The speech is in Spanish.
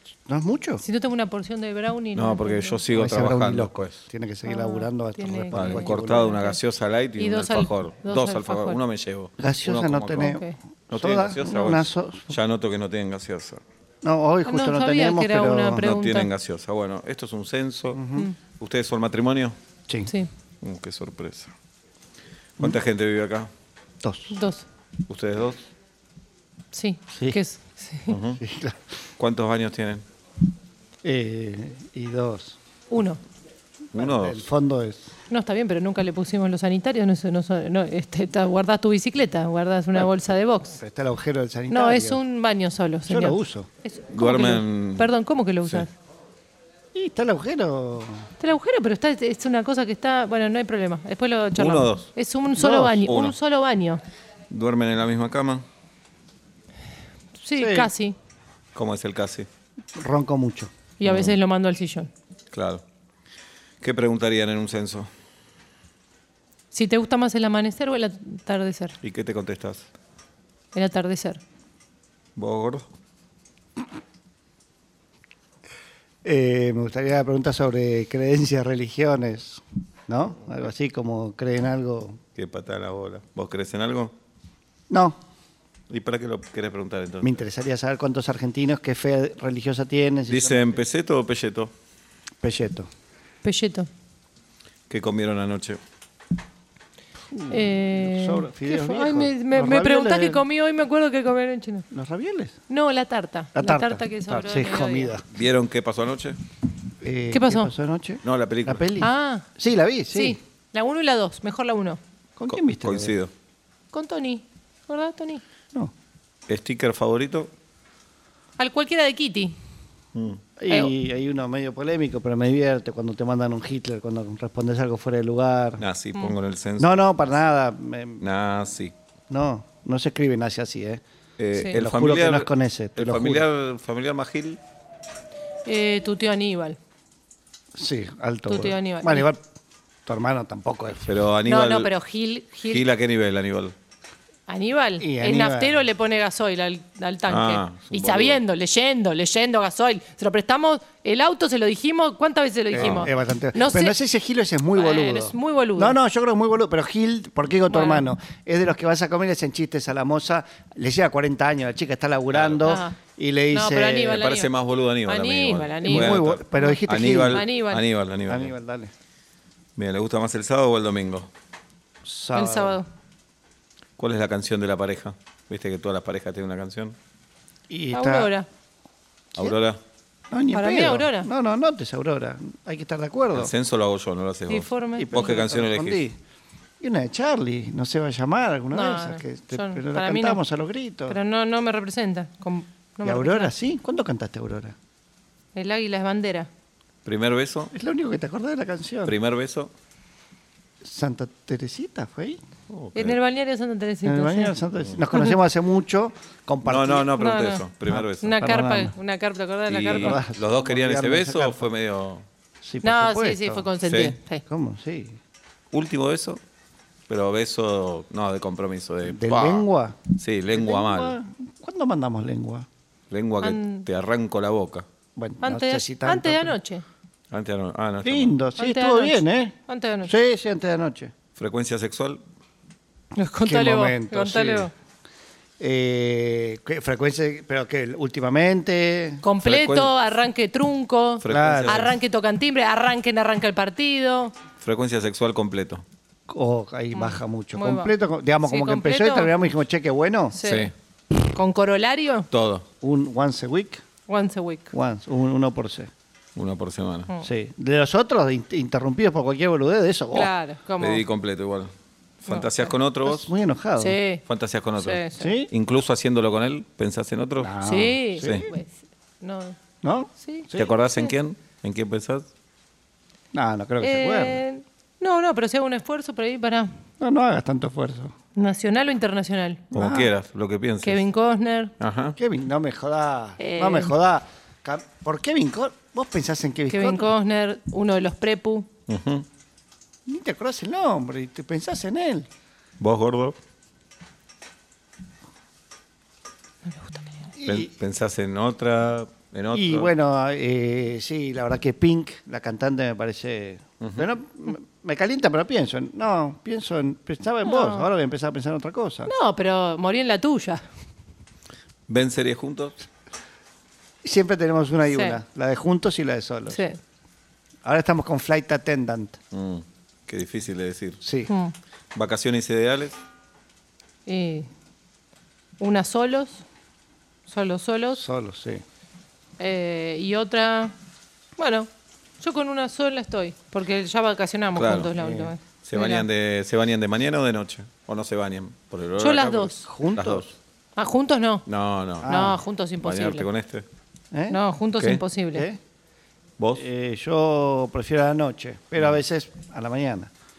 ¿No es mucho? Si no tengo una porción de brownie. No, porque yo sigo Ahí se habrá un trabajando loco. después. Tiene que seguir laburando hasta Ah, tiene responder Vale, un cualquier cortado, boludo. una gaseosa light y, Y un dos al- alfajor. dos dos alfajor. alfajor, uno me llevo. Gaseosa Uno no como tenés. como. Ok. ¿No tienen Soda, gaseosa? una Bueno, so- ya noto que no tienen gaseosa. No, hoy Ah, justo no no, sabía que tenemos, era pero... una pre- No Pregunta. tienen gaseosa. Bueno, esto es un censo. ¿Ustedes son matrimonio? Sí, Sí, Mm, qué sorpresa. ¿Cuánta gente vive acá? dos. dos. ¿Ustedes dos? Sí. Sí. ¿Qué es? Sí. Sí, claro. ¿Cuántos baños tienen? Eh, y dos. Uno. ¿Uno o El dos? fondo es... No, está bien, pero nunca le pusimos los sanitarios. No, sé, no, sé, no, este, está- guardás tu bicicleta, guardás una bolsa de box. Está el agujero del sanitario. No, es un baño solo, Yo señor. lo uso. Es- ¿cómo Duermen- que lo- perdón, ¿cómo que lo Sí. usas? Y está el agujero... Está el agujero, pero está, es una cosa que está... Bueno, no hay problema. Después lo charlamos. Uno, dos. Es un solo baño. uno. Un solo baño. ¿Duermen en la misma cama? Sí, Sí. casi. ¿Cómo es el casi? Ronco mucho. Y a veces lo mando al sillón. Claro. ¿Qué preguntarían en un censo? Si te gusta más el amanecer o el atardecer. ¿Y qué te contestás? El atardecer. ¿Vos, gordo? Eh, me gustaría preguntar sobre creencias, religiones, ¿no? Algo así como creen algo... Qué patada la bola. ¿Vos crees en algo? No, ¿Y para qué lo querés preguntar entonces? me interesaría saber cuántos argentinos, qué fe religiosa tienen. si son- ¿Dicen peseto o pelleto? Pelleto. Pelleto. ¿Qué comieron anoche? Eh, Sobra, ¿qué Mm, fideos fue? viejos. Ay, me, me, Los me preguntás ravioles qué de- comí hoy, me acuerdo que comí en China. ¿Los ravioles? No, la tarta. La tarta, que sobró. Tarta, Ah, del sí, mediodía. comida. ¿Vieron qué pasó anoche? Eh, ¿Qué pasó? ¿Qué pasó anoche? No, la película. ¿La peli? Ah, Sí, la vi, sí. sí. La 1 y la 2. Mejor la 1. ¿Con Co- quién viste? la Coincido. Con Tony. ¿Verdad, Tony? peli? No. ¿Sticker favorito? Al cualquiera de Kitty. Eh, Y hay uno medio polémico, pero me divierte cuando te mandan un Hitler, cuando respondes algo fuera de lugar. Mm. Nazi, pongo en el censo. No, no, para nada. me- Nazi. no, no se escribe nazi así, ¿eh? Eh, Sí. El Lo juro familiar, que no es con ese, te el lo familiar, familiar Magil. Eh, tu tío Aníbal. Sí, alto. Tu boludo. tío Aníbal. Bueno, igual tu hermano tampoco es. Pero Aníbal. no, pero Gil- Gil- ¿Gil a qué nivel, Aníbal? Aníbal, Y el Aníbal. naftero le pone gasoil al, al tanque. Ah, es un y boludo. sabiendo, leyendo, leyendo gasoil. Se lo prestamos, el auto se lo dijimos, ¿cuántas veces lo Eh, dijimos? es bastante. No pero sé- no sé si Gil ese es muy Bueno, boludo. es muy boludo. No, no, yo creo que es muy boludo. Pero Gil, ¿por qué digo tu Bueno. hermano? Es de los que vas a comer y le hacen chistes a la moza. Le llega 40 años, la chica está laburando Claro. Ah. y le dice. No, pero Aníbal, Me parece más boludo Aníbal. a mí, Aníbal, igual. Aníbal. Voy a Muy anotar. bo- pero dijiste Gil. Aníbal, Aníbal. Aníbal. Aníbal, Aníbal. Aníbal, dale. Mira, ¿le gusta más el sábado o el domingo? Sábado. El sábado. ¿Cuál es la canción de la pareja? ¿Viste que todas las parejas tienen una canción? Y está- Aurora. Aurora, No, ni en Para mí, pedo. Aurora. No, no, no, te es Aurora. Hay que estar de acuerdo. el censo lo hago yo, no lo haces vos. Informe. Y ¿Vos qué pero canción te respondí. elegís? Y una de Charlie, no se va a llamar alguna No, de esas, que te- yo- pero la para mí no. cantamos a los gritos. Pero no, no me representa. com- no ¿Y me Aurora sí? ¿Cuándo cantaste Aurora? representa. El águila es bandera. ¿Primer beso? Es lo único que te acordás de la canción. ¿Primer beso? Santa Teresita fue ahí. Oh, En el balneario de Santa Teresita. En el baño de sí. Santa Teresita. Nos conocemos hace mucho, No, compartimos. no, no, pregunté No, no. eso. Primer beso. Una Perdóname. carpa, una carpa, ¿te acordás de la ¿Y carpa? carpa. ¿Los dos querían ese Olvidarme esa beso o carpa. fue medio... Sí, por No, sí, supuesto. sí, fue consentido. Sí. Sí. ¿Cómo? Sí. Último beso, pero beso, no, de compromiso. ¿De, ¿De ¡Pah! lengua? Sí, lengua, mal. ¿Cuándo mandamos lengua? Lengua que An- te arranco la boca. Bueno, no Antes, sé si tanto, antes de pero- anoche. Antes no- ah, no, está mal. Lindo, sí, Antes de estuvo anoche. bien, ¿eh? Antes de anoche. Sí, sí, antes de anoche. ¿Frecuencia sexual? Contale vos. momento, contale sí. vos. Eh, ¿qué frecuencia, pero que últimamente. Completo, Frecuencia- arranque trunco, Frecuencia, Claro. arranque tocan timbre, arranque en arranca el partido. frecuencia sexual completo. O ahí baja mucho. Mm. muy Completo, bajo. digamos, Sí, como que empezó y completo. terminamos y dijimos, che, qué bueno. Sí. Con corolario, Todo, Un once a week, once a week. once, un- uno por C. uno por semana. Mm, Sí. De los otros, in- interrumpidos por cualquier boludez, de eso. oh, Claro, como. Pedí completo igual. ¿Fantasías con otro estás vos? muy enojado. Sí. ¿Fantasías con otro? Sí, sí. ¿Sí? ¿Incluso haciéndolo con él? ¿Pensás en otro? No. Sí. Sí. pues, no. ¿No? Sí. ¿Te acordás en quién? ¿En quién pensás? No, no creo que se acuerde. Eh, no, no, pero si hago un esfuerzo por ahí para No, no hagas tanto esfuerzo. nacional o internacional. Ah. Como quieras, lo que pienses. Kevin Costner. Ajá. Kevin, no me jodas. Eh. No me jodas. Cam- ¿Por Kevin Costner? ¿Vos pensás en Kevin, Kevin Costner? Costner, uno de los prepu. Ujú. Ni te acordás el nombre, y te pensás en él. ¿Vos, gordo? Y, Pen- ¿Pensás en otra? En otro? y bueno, eh, sí, la verdad que Pink, la cantante, me parece. pero no- me- me calienta, pero pienso. en- no, pienso en. Pensaba en vos, ahora voy a empezar a pensar en otra cosa. No, pero morí en la tuya. ¿Ven series juntos? Siempre tenemos una y Sí. una, la de juntos y la de solos. Sí. Ahora estamos con Flight Attendant. Mm, qué difícil de decir. Sí. Mm. ¿Vacaciones ideales? Y una solos, solos, solos. Solos, sí. eh, y otra, bueno, yo con una sola estoy, porque ya vacacionamos Claro, juntos la eh, última vez. ¿Se bañan, de, ¿Se bañan de mañana o de noche? ¿O no se bañan? Por el olor Yo acá, las pero- dos. ¿Juntos? Las dos. Ah, juntos no. No, no. Ah. no, juntos imposible. ¿Bañarte con este? ¿Eh? No, juntos ¿Qué? imposible. ¿Eh? ¿Vos? Eh, yo prefiero a la noche, pero Mm. a veces a la mañana.